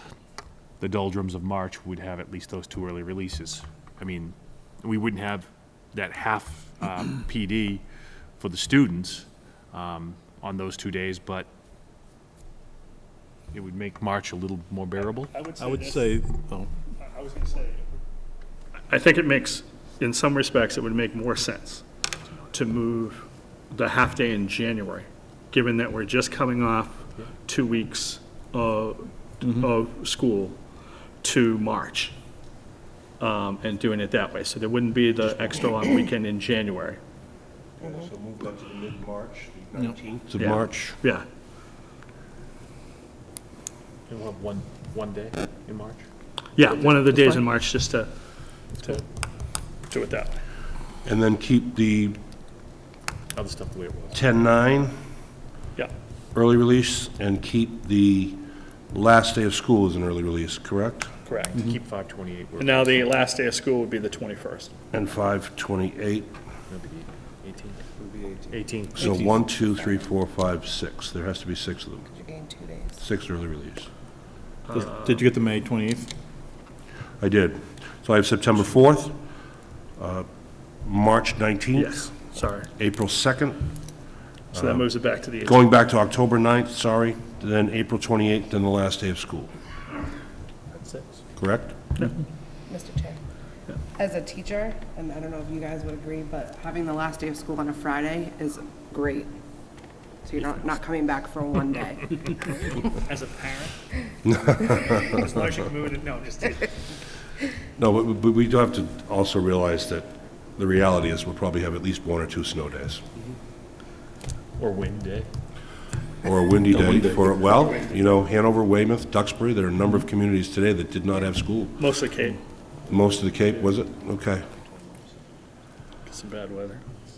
the doldrums of March would have at least those two early releases. I mean, we wouldn't have that half um, PD for the students um, on those two days, but it would make March a little more bearable. I would say, oh, I was gonna say. I think it makes, in some respects, it would make more sense to move the half-day in January, given that we're just coming off two weeks of, Mm-hmm. of school to March, um, and doing it that way. So there wouldn't be the extra long weekend in January. Yeah, so move that to the mid-March, the 19th. to Yeah. March. Yeah, We'll have one, one day in March. yeah, one of the days in March, just to, to do it that way. And then keep the Other stuff the way it was. 10-9 Yeah, early release and keep the last day of school as an early release, correct? correct. Mm-hmm. Keep 528, we're And now the last day of school would be the 21st. And 5-28, gonna be 18. Would be 18. 18. so 1, 2, 3, 4, 5, 6. There has to be six of them, You gain two days. six early release. Does- Uh, Did you get the May 28th? I did. So I have September 4th, uh, March 19th. Yes, sorry. April So 2nd, Uh-huh. that moves it back to the 18th. going back to October 9th, sorry, then April 28th, then the last day of school, correct? Mr. Chair, as a teacher, and I don't know if you guys would agree, but having the last day of school on a Friday is great. So you're not, not coming back for one day. As a parent? As long as you can move it, no, just. No, but, but we do have to also realize that the reality is we'll probably have at least one or two snow days, Or wind day. or a windy day for, well, you know, Hanover, Weymouth, Duxbury, there are a number of communities today that did not have school. Mostly Kate, Most of the Cape, was it? Okay. some bad weather.